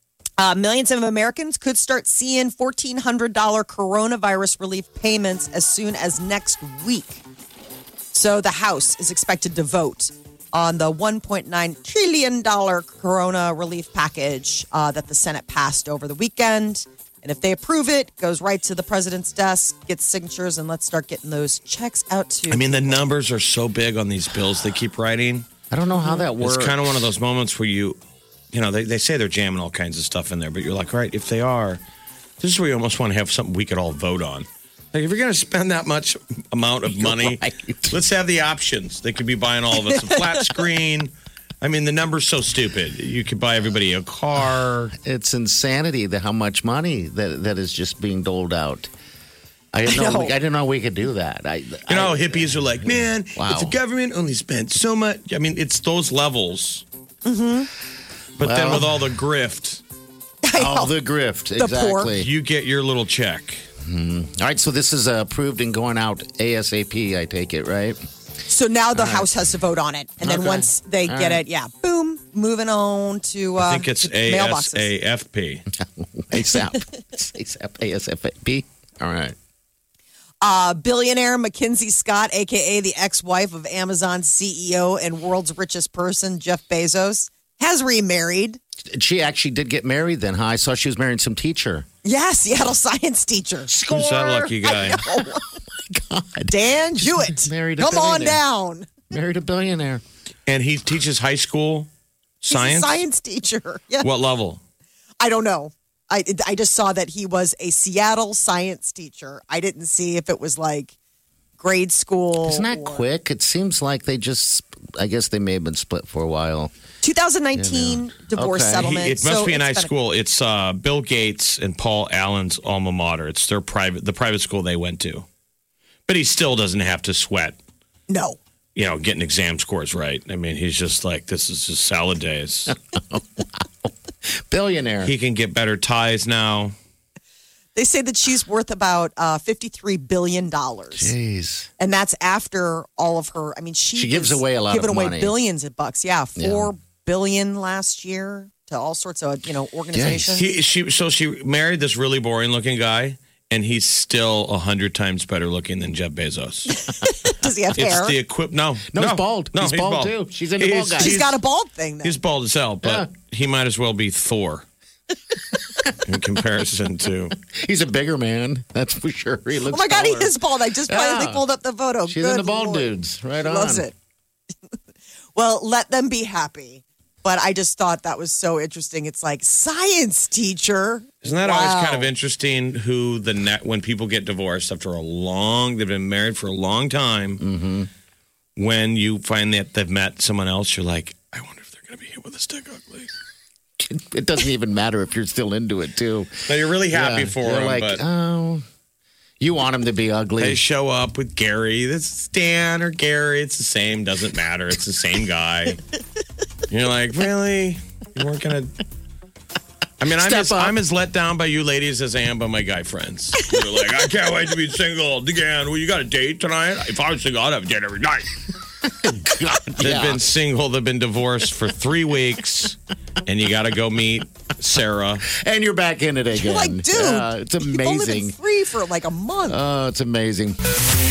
Uh, millions of Americans could start seeing $1,400 coronavirus relief payments as soon as next week. So the House is expected to vote on the $1.9 trillion corona relief package uh, that the Senate passed over the weekend. And if they approve it, goes right to the president's desk, gets signatures, and let's start getting those checks out to. I mean, the numbers are so big on these bills they keep writing. I don't know how that works. It's kind of one of those moments where you, you know, they, they say they're jamming all kinds of stuff in there, but you're like, all right, if they are, this is where you almost want to have something we could all vote on. Like, if you're going to spend that much amount of money, right. let's have the options. They could be buying all of us a flat screen. I mean, the number's so stupid. You could buy everybody a car. It's insanity the how much money that that is just being doled out. I didn't know. know. We, I didn't know we could do that. I, You know, how hippies are like, man, Wow. if the government only spent so much, I mean, it's those levels. But then Mm-hmm. Well. with all the grift, all the grift. pork. Exactly. you get your little check. All right, so this is uh, approved and going out ASAP, I take it, right? So now the House has to vote on it, and then Okay. once they All get right. it, yeah, boom, moving on to. Uh, I think it's to mailboxes. ASAFP. ASAP. ASAP, ASAP. All right. Uh, billionaire Mackenzie Scott, aka the ex-wife of Amazon CEO and world's richest person Jeff Bezos, has remarried. She actually did get married then, huh? I saw she was marrying some teacher. Yeah, Seattle science teacher Who's that lucky guy? Oh God. Dan Hewitt. Married a Come on billionaire. down. Married a billionaire. And he teaches high school He's a science. science teacher. Yeah, What level? I don't know. I I just saw that he was a Seattle science teacher. I didn't see if it was like grade school. Isn't that or- quick? It seems like they just, I guess they may have been split for a while. 2019 divorce Okay. settlement. He- it must So be a it's nice been a- school. It's uh, Bill Gates and Paul Allen's alma mater. It's their private, the private school they went to. But he still doesn't have to sweat, No. you know, getting exam scores right. I mean, he's just like, this is just salad days. Billionaire. he can get better ties now. They say that she's worth about uh, $53 billion. Jeez. And that's after all of her. I mean, she, She gives is away a lot of giving away money. billions of bucks. Yeah, Yeah. four billion last year to all sorts of you know organizations. He, she, so she married this really boring looking guy, and he's still a hundred times better looking than Jeff Bezos. Does he have hair? It's the equip. No, No, he's bald. He's bald, too. She's into bald guys. She's got a bald thing. Then. He's bald as hell, but he might as well be Thor in comparison to. He's a bigger man, that's for sure. He Oh looks my god, he taller. is bald! I just Yeah. finally pulled up the photo. She's Good into bald Lord. dudes. Right on. Loves it. well, let them be happy. But I just thought that was so interesting. It's like science teacher. Isn't that always kind of Wow. interesting? Who the net when people get divorced after a long, they've been married for a long time. Mm-hmm. When you find that they've met someone else, you're like, I wonder if they're going to be hit with a stick ugly. It doesn't even matter if you're still into it too. Now you're really happy Yeah, for you're him, like, but oh, you want him to be they ugly. show up with Gary. This is Dan or Gary. It's the same. Doesn't matter. It's the same guy. you're like, really? You weren't gonna. I mean, I'm Step as, up. I'm as let down by you ladies as I am by my guy friends. They're like, I can't wait to be single. Dan, well, you got a date tonight? If I was single, I'd have a date every night. They've Yeah. been single. They've been divorced for three weeks, and you got to go meet Sarah. and you're back in it again. You're like, dude, Yeah, it's you've only been amazing. free for like a month. Oh, it's amazing.